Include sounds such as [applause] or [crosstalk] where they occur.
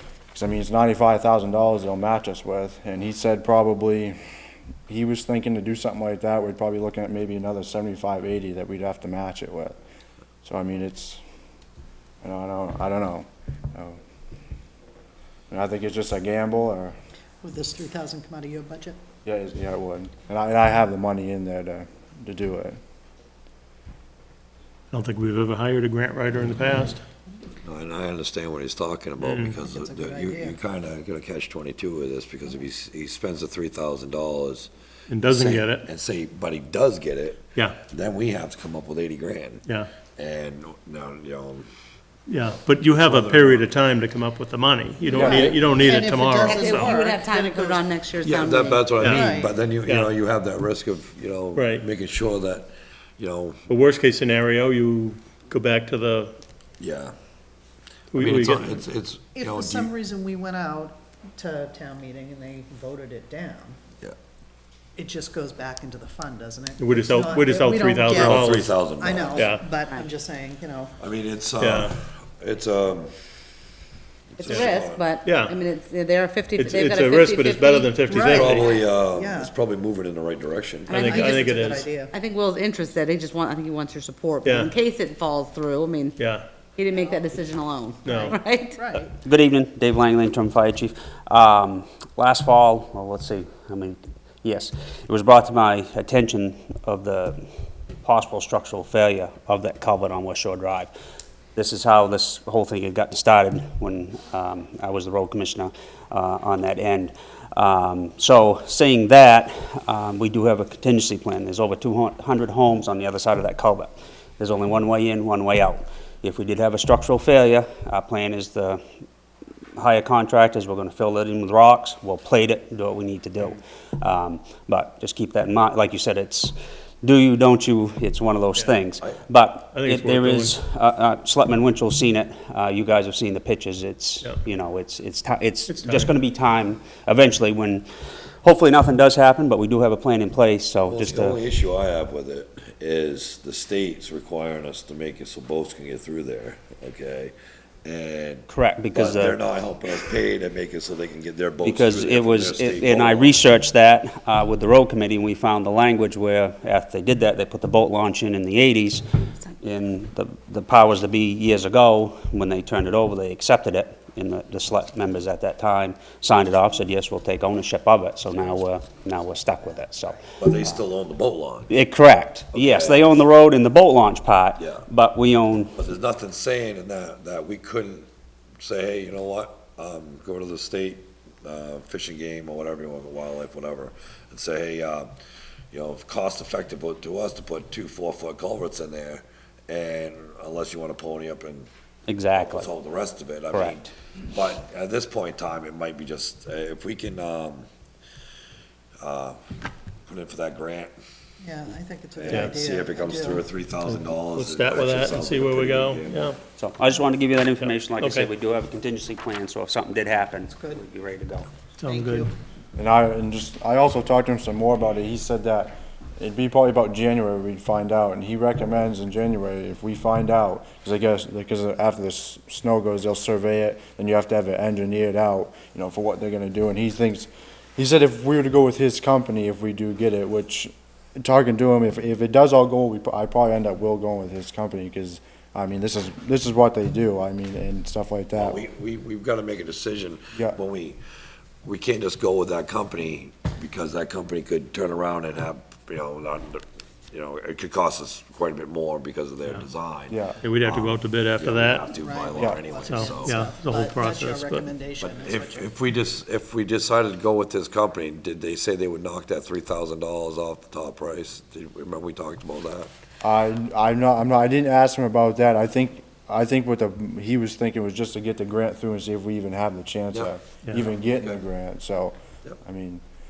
because I mean, it's ninety-five thousand dollars they'll match us with. And he said probably, he was thinking to do something like that, we're probably looking at maybe another seventy-five, eighty that we'd have to match it with. So I mean, it's, you know, I don't, I don't know. Um, And I think it's just a gamble or. Would this three thousand come out of your budget? Yeah, it's- yeah, it would. And I, and I have the money in there to, to do it. I don't think we've ever hired a grant writer in the past. No, And I understand what he's talking about, Mm. because That's a the- good you, idea. you kinda gonna catch twenty-two with this, because if he, s- he spends the three thousand dollars. And doesn't get it, And say, but he does get it, yeah, then we have to come up with eighty grand, yeah, and, now, you know, yeah. But you have a period of time to come up with the money. You don't need, you don't need And it if it tomorrow, doesn't- so. Yeah. You would have time to put it on next year's Yeah, town that, meeting. that's what I Yeah. mean, but then you, you Yeah. know, you have that risk of, you know, Right. making sure that, you know, The worst-case scenario, you go back to the, yeah. I we, mean, we it's, get, it's, it's, you If know, for do some you- reason we went out to town meeting and they voted it down, yeah, it just goes back into the fund, doesn't it? We It's just out- not- we just out don't $3,000. get- Oh, three thousand. I know, Yeah. but I'm just saying, you know, I mean, it's, Yeah. uh, it's, um, uh, It's a risk, but, Yeah. I mean, it's, they're a fifty, it's, they've it's got a a fifty-fifty. risk, but it's better than fifty-fifty. probably, uh, Yeah. it's probably moving in the right direction. I think, I I guess think it's it a good is. idea. I think Will's interested, he just want, I think he wants your support, but Yeah. in case it falls through, I mean, Yeah, he didn't make that decision alone. No. [laughs] Right? right, Good evening, Dave Langley, interim fire chief. Um, Last fall, well, let's see, I mean, yes, it was brought to my attention of the possible structural failure of that culvert on West Shore Drive. This is how this whole thing had gotten started when um, I was the road commissioner uh, on that end. Um, So seeing that, um, we do have a contingency plan. There's over 200 homes on the other side of that culvert. There's only one way in, one way out. If we did have a structural failure, our plan is to hire contractors, we're gonna fill it in with rocks, we'll plate it, do what we need to do. Um, But just keep that in mind, like you said, it's do you, don't you, it's one of those things. But I think it's it- there worth is, uh, uh, Selectman Winchell's seen it, uh, you guys have seen the pictures, it's, Yeah. you know, it's, it's, ti- it's It's just time. gonna be time eventually when, hopefully nothing does happen, but we do have a plan in place, so Well, just uh, the only to, issue I have with it is the state's requiring us to make it so boats can get through there, okay? And. correct, But because. uh, they're not helping us pay to make it so they can get their boats through Because there it from their was, state and I boat. researched that uh, with the road committee, and we found the language where, after they did that, they put the boat launch in in the 80s, and the the powers that be years ago, when they turned it over, they accepted it, and the- the select members at that time signed it off, said, yes, we'll take ownership of it, so now we're, now we're stuck with it, so. But they still own the boat launch. Yeah, Correct, yes, Okay. they own the road and the boat launch part, Yeah. but we own, But there's nothing saying in that, that we couldn't say, hey, you know what, um, go to the state, uh, fishing game or whatever, you want, wildlife, whatever, and say, hey, uh, you know, it's cost effective to us to put two four-foot culverts in there, and unless you wanna pony up and exactly, All the rest of it, I mean, Correct. but at this point in time, it might be just, uh, if we can, um, uh, put in for that grant, yeah, I think it's a good idea. and see if it comes I do. through at three thousand dollars. Let's start with that and see where we go, yeah. so I just wanted to give you that information, like I said, Okay. we do have a contingency plan, so if something did happen, good. we'd be ready to go. Sounds Thank good. you. And I, and just, I also talked to him some more about it. He said that it'd be probably about January we'd find out. And he recommends in January, if we find out, because I guess, because after this snow goes, they'll survey it, and you have to have it engineered out, you know, for what they're gonna do. And he thinks, he said if we were to go with his company, if we do get it, which, talking to him, if, if it does all go, we, pro- I probably end up will going with his company, because, I mean, this is, this is what they do, I mean, and stuff like that. We, we, we've gotta make a decision. Yeah. When we, we can't just go with that company, because that company could turn around and have, you know, not, you know, it could cost us quite a bit more because of their design. Yeah. Yeah, We'd have to go out to bid Yeah, after we that, have to by Right. law Yeah. anyway, So, so. so, yeah, the whole But that's your process, but, recommendation, But is what if, you're- if we just, if we decided to go with this company, did they say they would knock that three thousand dollars off the top price? Did, remember we talked about that? I, I'm not, I'm not, I didn't ask him about that. I think, I think what the, he was thinking was just to get the grant through and see if we even have the chance Yeah. of even getting the grant, so. Yep. I mean,